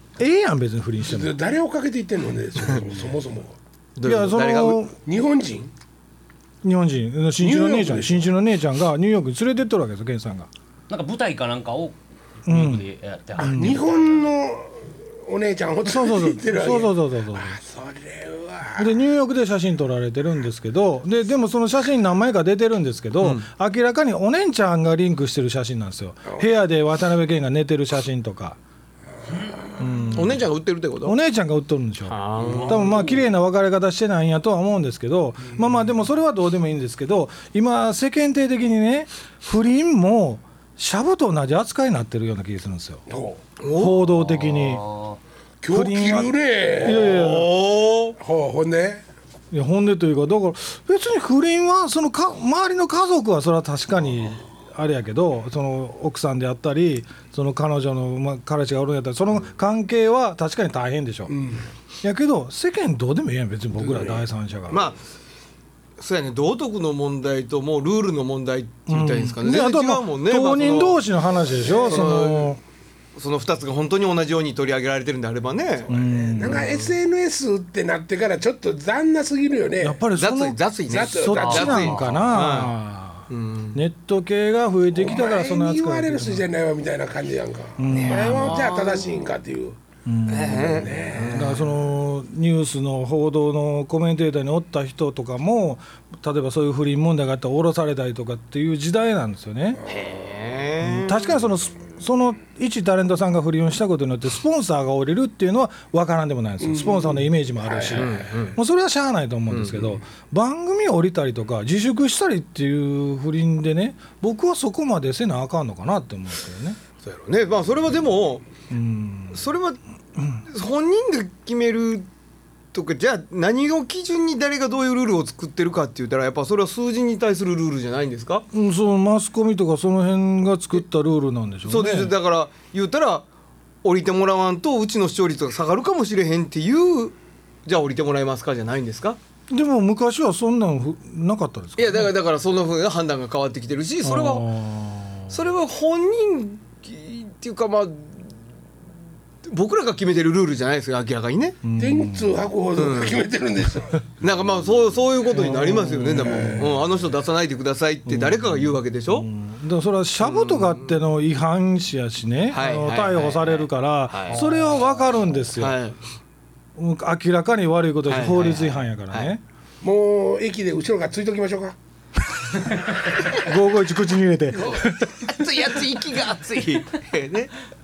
ええやん別に不倫しても。誰をかけていってんのねそもそもそもいやそ誰がの日本人日本人新地の姉ちゃんニューヨークでしょ新地の姉ちゃんがニューヨークに連れてっとるわけですよ健さんが。なんか舞台かなんかをニューヨークでやってはる日本のお姉ちゃんほっそうとそうそいうってるわけそうそうそうそうそうそれはでニューヨークで写真撮られてるんですけどででもその写真何枚か出てるんですけど、明らかにお姉ちゃんがリンクしてる写真なんですよ部屋で渡辺謙が寝てる写真とかお姉ちゃんが売ってるってこおと姉ちゃんが売っとるんでしょ多分まあ綺麗な別れ方してないんやとは思うんですけど、まあまあでもそれはどうでもいいんですけど今世間体的にね不倫もシャブと同じ扱いになってるような気がするんですよ報道的に今日着るいやねいやおおほうほんでいや本音というかだから別に不倫はそのか周りの家族はそれは確かにあれやけどその奥さんであったりその彼女の、まあ、彼氏がおるんやったらその関係は確かに大変でしょ、やけど世間どうでもいいやん別に僕ら第三者が、まあそうやね道徳の問題ともうルールの問題って言ったらいいんですかね、であ全と然は、まあ違うもんね当人同士士の話でしょ、そのその2つが本当に同じように取り上げられてるんであればねなんか SNS ってなってからちょっと残なすぎるよねやっぱりそ雑のい雑いね雑いそっちなんかな、ネット系が増えてきたからそおの前に言扱わいれでる人じゃないわみたいな感じやんかこれはじゃあ正しいんかっていうだからそのニュースの報道のコメンテーターにおった人とかも例えばそういう不倫問題があったら降ろされたりとかっていう時代なんですよね。うん確かにそのスその一タレントさんが不倫をしたことによってスポンサーが降りるっていうのは分からんでもないんですよスポンサーのイメージもあるしもうそれはしゃあないと思うんですけど番組を降りたりとか自粛したりっていう不倫でね僕はそこまでせなあかんのかなって思うんですけどね。そうやろねまあそれはでも、それは本人が決めるとかじゃあ何を基準に誰がどういうルールを作ってるかって言ったらやっぱそれは数字に対するルールじゃないんですか、うん、そのマスコミとかその辺が作ったルールなんでしょうねそうですだから言ったら降りてもらわんとうちの視聴率が下がるかもしれへんっていうじゃあ降りてもらえますかじゃないんですかでも昔はそんなんふなかったですいかやだからだからその風な判断が変わってきてるしそれあはーそれは本人っていうかまあ僕らが決めてるルールじゃないですよ明らかにね電通博報堂が決めてるんですよ、なんかまあそうそういうことになりますよねでも、うん、あの人出さないでくださいって誰かが言うわけでしょ、だからそれはシャブとかっての違反者やしね、はいあのはいはい逮捕されるから、はいそれは分かるんですよ、はいもう明らかに悪いことではい法律違反やからね、もう駅で後ろからついときましょうか551口に入れて熱い熱い息が熱い ね